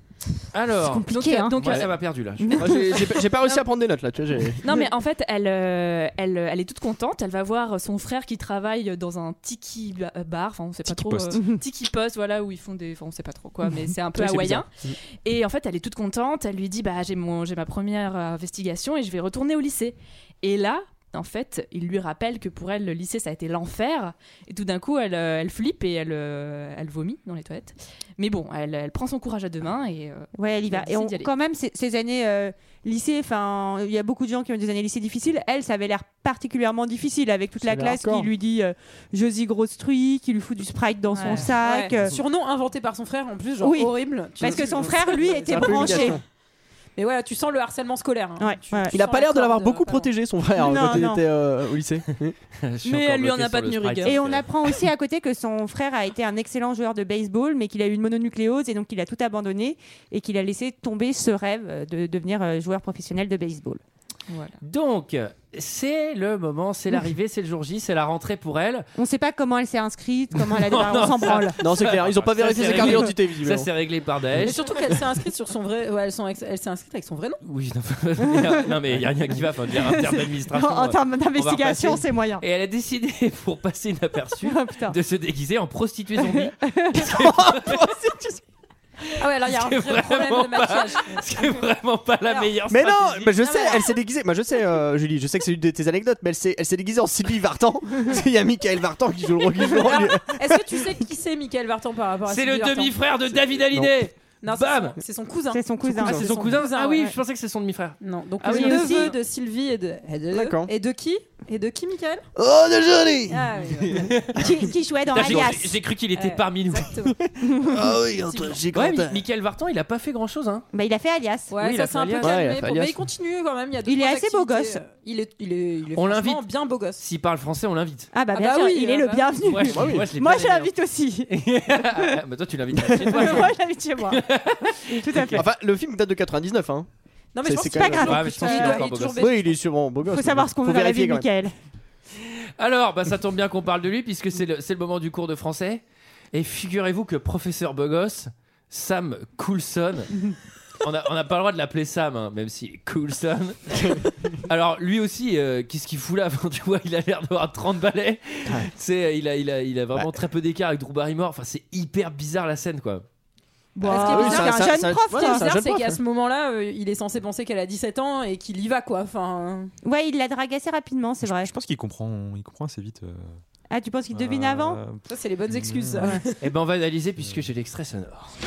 Alors, Donc, Compliqué, euh, hein. donc, moi, euh, ça m'a perdu là. Moi, j'ai- J'ai pas- j'ai pas réussi à prendre des notes là. Tu vois, j'ai- Non, mais en fait, elle, euh, elle, elle est toute contente. Elle va voir son frère qui travaille dans un tiki ba- bar. Enfin, on sait pas Tiki trop. post. euh, tiki post, voilà, où ils font des. Enfin, on sait pas trop quoi, mais c'est un peu Ouais, c'est hawaïen. bizarre. Et en fait, elle est toute contente. Elle lui dit Bah, j'ai, mon, j'ai ma première euh, investigation et je vais retourner au lycée. Et là, en fait, il lui rappelle que pour elle, le lycée, ça a été l'enfer. Et tout d'un coup, elle, euh, elle flippe et elle, euh, elle vomit dans les toilettes. Mais bon, elle, elle prend son courage à deux mains et. euh, Ouais, elle y va. Elle Et on- décide d'y aller. quand même, ces, ces années euh, lycée, enfin, il y a beaucoup de gens qui ont eu des années lycée difficiles. Elle, ça avait l'air particulièrement difficile avec toute Ça la a l'air classe qui hardcore. lui dit euh, Josie grosse truie, qui lui fout du sprite dans son Ouais. sac. Ouais. euh, Surnom inventé par son frère en plus, genre Oui. horrible. Tu- Parce que son frère, lui, était un peu branché. humiliation. Mais voilà, tu sens le harcèlement scolaire. hein. Ouais, Tu- ouais. tu Il a sens pas la l'air de l'avoir euh, corde, beaucoup pas loin. protégé son frère Non, quand il non. était euh, au lycée. Je suis Mais encore elle lui en bloqué a pas sur le tenu Sprite. rigueur. Et on apprend aussi à côté que son frère a été un excellent joueur de baseball, mais qu'il a eu une mononucléose et donc il a tout abandonné et qu'il a laissé tomber ce rêve euh, de devenir euh, joueur professionnel de baseball. voilà. Donc, c'est le moment, c'est l'arrivée, c'est le jour J, c'est la rentrée pour elle. On ne sait pas comment elle s'est inscrite, comment elle a démarré, Non, on s'en ça- branle. Non, c'est clair. Ils ont pas Ça, vérifié c'est ses cartes rigolo. d'identité Ça, visiblement. c'est réglé par Mais Daesh. surtout qu'elle s'est inscrite sur son vrai. ouais, elle s'en- elle s'est inscrite avec son vrai nom. Oui, non, non, mais il n'y a rien qui va, enfin, je veux dire, en termes d'administration. En, en euh, termes d'investigation, repasser. c'est moyen. Et elle a décidé, pour passer inaperçue, Ah, putain. de se déguiser en prostituée zombie. Ah ouais, alors il y a un C'est vrai problème vraiment de maquillage. C'est vraiment pas la Alors, meilleure Mais non, stratégie. bah je sais, mais- elle s'est déguisée. Bah je sais, euh, Julie, je sais que c'est une de tes anecdotes, mais elle s'est, elle s'est déguisée en Sylvie Vartan. Il y a Michael Vartan qui joue le rôle du joueur. Alors, Est-ce que tu sais qui c'est Michael Vartan par rapport à C'est Sylvie le Vartan demi-frère de David Hallyday. Non, c'est Bam son- C'est son cousin. C'est son cousin. Ah, c'est son Son cousin cousin, Ah oui, ouais. je pensais que c'est son demi-frère. Non, donc Ah le oui, neveu aussi. de Sylvie et de. Et de, D'accord. et de qui Et de qui, Michael Oh, de Johnny Ah oui, ouais, qui, qui jouait dans Putain, j'ai- Alias. J'ai cru qu'il était Ouais. parmi nous. exactement. Ah oui, entre Ouais, Gigantin. Mi- Michael Vartan, il a pas fait grand chose, hein. Bah, il a fait Alias. Ouais, Oui, il a ça c'est un fait Alias. peu Ouais, il a calmé. fait pour- Alias. Mais il continue quand même. Il, y a deux, Il est trois assez beau activités. gosse. Il est, il est, il est On franchement l'invite. bien beau gosse. S'il parle français, on l'invite. Ah bah Ah bien bah sûr, oui, il est ah le bah bienvenu. Ouais, moi, je l'ai Moi bien je aimé, l'invite aussi. hein. Bah, toi, tu l'invites chez toi. moi je l'invite chez moi. Tout à fait. Enfin, le film date de 99, hein. Non, mais je pense c'est que quand c'est pas même- grave. Ouais, mais je pense qu'il est Euh, encore beau gosse. Oui, il est sûrement beau gosse. Faut savoir ce qu'on veut dans la vie, vérifier quand même. Michael. Alors, bah, ça tombe bien qu'on parle de lui puisque c'est le, c'est le moment du cours de français. Et figurez-vous que professeur Bogos, Sam Coulson, on n'a on n'a pas le droit de l'appeler Sam, hein, même si Coulson. Alors, lui aussi, euh, qu'est-ce qu'il fout là Enfin, Tu vois, il a l'air d'avoir 30 balais. C'est, euh, il, a, il, a, il a vraiment très peu d'écart avec Drew Barrymore. Enfin, c'est hyper bizarre la scène, quoi. Parce qu'il est bizarre, c'est un- c'est c'est un un- jeune c'est un- prof. Ce qui voilà, est c'est un bizarre, jeune c'est prof, qu'à ouais. ce moment-là, euh, il est censé penser qu'elle a 17 ans et qu'il y va, quoi. Enfin, Ouais, il la drague assez rapidement, c'est vrai. Je pense qu'il comprend, il comprend assez vite. euh, Ah, tu penses qu'il devine euh, avant ça, c'est les bonnes excuses. ça. Et ben, on va analyser puisque j'ai l'extrait sonore.